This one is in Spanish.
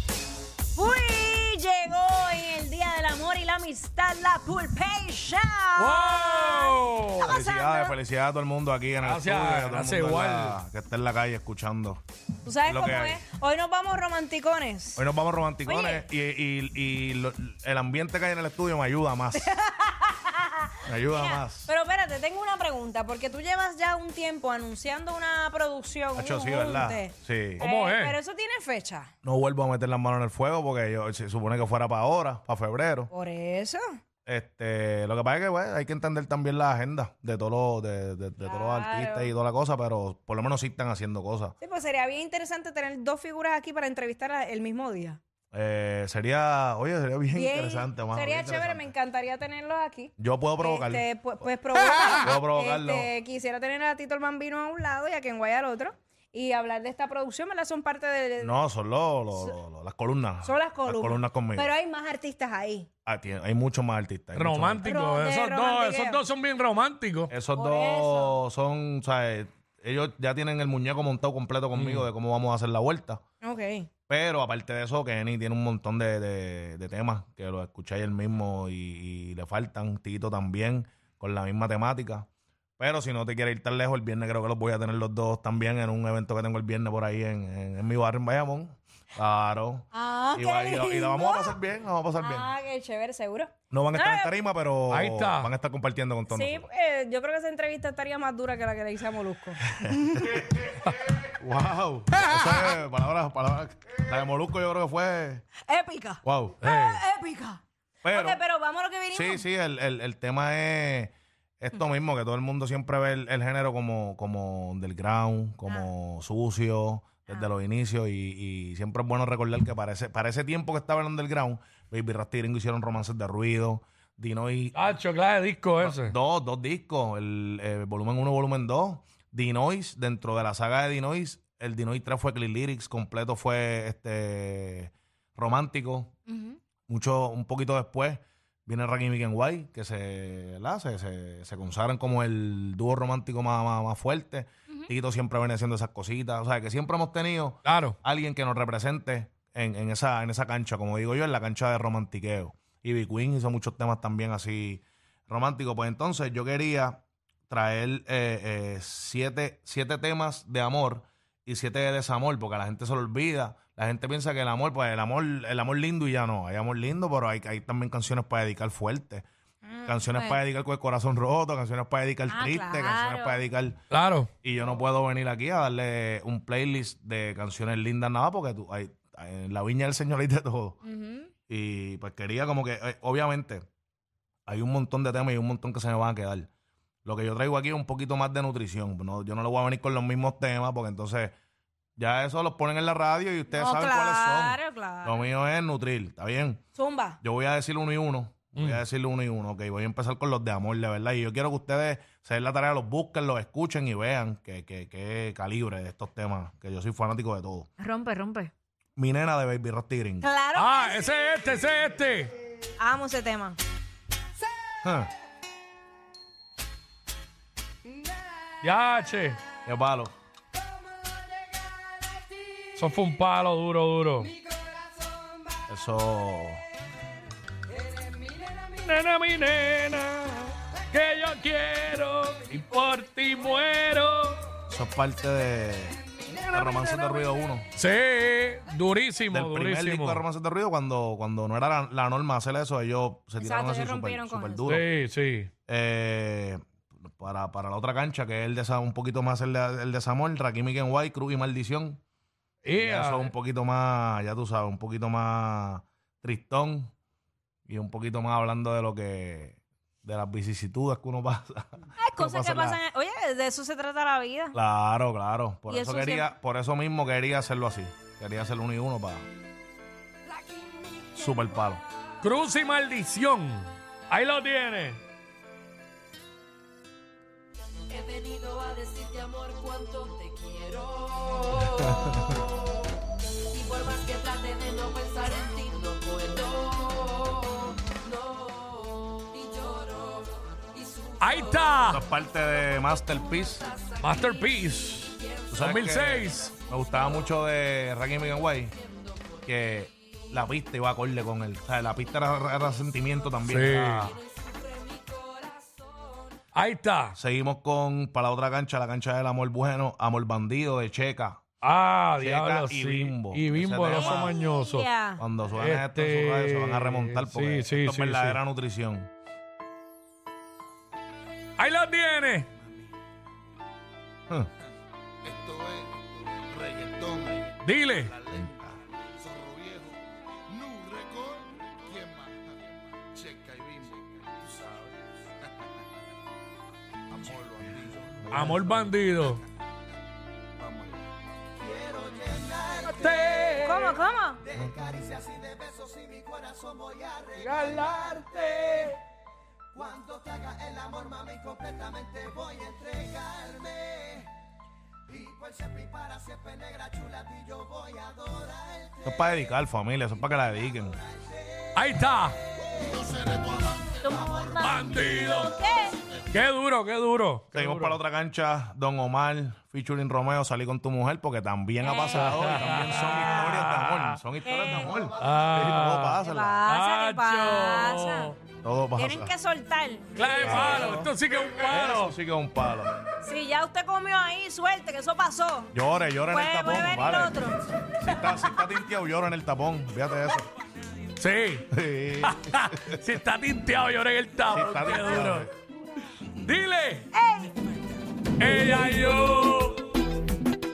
Uy, llegó en el Día del Amor y la Amistad la Pulpation. ¡Wow! Está Felicidades, pasando. felicidades a todo el mundo aquí en el Gracias, estudio, a todo el gracias mundo en igual. la- que está en la calle escuchando. ¿Tú sabes lo cómo que hay. es? Hoy nos vamos romanticones. Hoy nos vamos romanticones y, y- y lo- el ambiente que hay en el estudio me ayuda más. me ayuda Mira, más. Pero espérate, tengo una pregunta, porque tú llevas ya un tiempo anunciando una producción. un Hacho, sí, junte. Eh, ¿verdad? Sí. ¿Cómo es? Pero eso tiene fecha. No vuelvo a meter las manos en el fuego porque yo, se supone que fuera para ahora, para febrero. Por eso. Este, lo que pasa es que bueno, hay que entender también la agenda de todos los, de, de- de todos los Claro. artistas y toda la cosa, pero por lo menos sí están haciendo cosas. Sí, pues sería bien interesante tener dos figuras aquí para entrevistar a- el mismo día. Eh, sería, oye, sería bien, Bien, interesante, mano, Sería bien chévere, me interesante. encantaría tenerlos aquí. Yo puedo provocar. Este, pu- pues, provocar. Puedo provocarlo. Este, quisiera tener a Tito el Bambino a un lado y a Ken Guay al otro. Y hablar de esta producción, ¿verdad? Son parte de. No, son los- los- los- los- las columnas. pues, son las columnas. conmigo. Pero hay más artistas ahí. Ah, tiene- hay muchos más artistas. hay muchos más artistas. Romántico. Ro- de esos, dos, romantiqueo. esos dos son bien románticos. Esos Por dos son, o sea, eh, ellos ya tienen el muñeco montado completo conmigo de cómo vamos a hacer la vuelta. Ok. Pero aparte de eso, Kenny tiene un montón de, de- de temas que lo escucháis él mismo y, y le faltan. Tito también, con la misma temática. Pero si no te quieres ir tan lejos, el viernes creo que los voy a tener los dos también en un evento que tengo el viernes por ahí en, en- en mi barrio en Bayamón. Claro. Ah, y, qué va- y la- y la vamos lindo. a pasar bien, la vamos a pasar bien. Ah, qué chévere, seguro. No van a estar Ah, en tarima, pero Ahí está. van a estar compartiendo con todos Sí, nosotros. eh, yo creo que esa entrevista estaría más dura que la que le hice a Molusco. ¡Wow! Eso es palabras, palabras. La de Molusco yo creo que fue... épica. ¡Wow! Ah, épica. Pero, Ok, pero vamos a lo que vinimos. sí, sí, el, el- el tema es esto mismo, que todo el mundo siempre ve el, el género como, como underground, Ah. como sucio, desde los inicios, y, y siempre es bueno recordar que para ese, para ese tiempo que estaba en underground, Baby Rastiringo hicieron romances de ruido, Dino y Ah, chocolate de disco ese. Dos, dos discos, el, eh, volumen 1, volumen 2. Dinoise, dentro de la saga de Dinoise, el Dinoise 3 fue Clean Lyrics, completo fue este romántico. Ujú. Mucho, un poquito después viene Rakim y White, que se, ¿verdad? se, se, se consagran como el dúo romántico más, más, más fuerte. Tito siempre viene haciendo esas cositas. O sea, que siempre hemos tenido Claro. alguien que nos represente en, en esa, en esa cancha, como digo yo, en la cancha de romantiqueo. Y Big Queen hizo muchos temas también así románticos. Pues entonces yo quería traer eh, eh, siete, siete temas de amor y siete de desamor, porque a la gente se lo olvida. La gente piensa que el amor, pues el amor, el amor lindo y ya no. Hay amor lindo, pero hay, hay también canciones para dedicar fuerte. Canciones bueno. para dedicar con el corazón roto, canciones para dedicar Mm, pues. Ah, triste, canciones claro. para dedicar Claro. y yo no puedo venir aquí a darle un playlist de canciones lindas nada porque tú, hay, en la viña del Señor hay de todo. Ujú. Y pues quería como que, eh, obviamente, hay un montón de temas y un montón que se me van a quedar. Lo que yo traigo aquí es un poquito más de nutrición. No, yo no le voy a venir con los mismos temas porque entonces ya eso los ponen en la radio y ustedes No, saben cuáles claro, son. claro. Lo mío es nutrir, ¿está bien? Zumba. Yo voy a decir uno y uno. Voy Mm. a decirle uno y uno. Ok, voy a empezar con los de amor, de verdad. Y yo quiero que ustedes se den la tarea, los busquen, los escuchen y vean qué que, que calibre de estos temas. Que yo soy fanático de todo. Rompe, rompe. Mi nena de Baby Rusty Green. Claro. Ah, que sí. ese es este, ese es este. Amo ese tema. Huh. Ya, che. Qué palo. Eso fue un palo duro, duro. Eso. Nena, mi nena, que yo quiero y por ti muero. Eso es parte de, de Romances de Ruido 1. Sí, durísimo, Del primer disco de durísimo. Romances de Ruido, cuando, cuando no era la, la norma hacer eso, ellos se tiraron Exacto, así ellos rompieron súper con súper eso. duro. Sí, sí. Eh, para, para la otra cancha, que es el de esa- un poquito más el, de, el desamor, Rakim y White, Krug y Maldición. Yeah. Ya Eso es un poquito más, ya tú sabes, un poquito más tristón y un poquito más hablando de lo que, de las vicisitudes que uno pasa. Hay cosas pasa que pasan. nada. Oye, de eso se trata la vida. Claro, claro. Por Y eso, eso quería, por eso mismo quería hacerlo así. Quería hacerlo uno y uno para super palo. Cruz y maldición. Ahí lo tiene. He venido a decirte amor cuánto te quiero. Y por más que trate de no pensar en ti, no puedo. No. Y lloro. Y sufro. Ahí está. Eso es parte de Masterpiece. Masterpiece. ¿Tú sabes que 2006. Me gustaba mucho de Rakim and Way que la pista iba acorde con él. O sea, la pista era, era sentimiento también. Ah, Sí. Era- Ahí está. Seguimos con para la otra cancha, la cancha del amor bueno, amor bandido de Checa. Ah, Checa diablo, y sí. Bimbo. Y Bimbo, Ese no tema- son mañosos. Ya. Cuando suena esto en Este, su radio se van a remontar sí, porque sí, esto sí, es verdadera nutrición. Ahí la tiene. Huh. Esto es reggaetón, Dile. la lenta, zorro viejo, nu record, ¿quién más? Checa y bimbo, tú sabes. Amor bandido, Amor bandido. vamos allá. Eh, ¿Cómo, cómo? Esto es para dedicar, familia, eso es para que la dediquen. Ahí está. Tú, Bandido. ¿Qué? Qué duro, qué duro. Qué Seguimos duro. para la otra cancha, Don Omar, featuring Romeo, salí con tu mujer, porque también ha pasado. y también son historias de amor. Son historias de amor. Ah. Sí, ¿Qué todo pasa. pasa? ¿Qué pasa? Acho. Todo pasa. Tienen que soltar. Claro, es palo. Esto sí que es un palo. Eso sí que es un palo. Si ya usted comió ahí, suerte, que eso pasó. Llore, llore en el Puede, tapón. puede venir vale. Pues otro. Si está, si está tinteado, llora en el tapón. Fíjate eso. Sí. Sí. si está tinteado, llora en el Si tapón. está qué tinteado. eh. duro. Dile. ¡Ey! Ella y yo.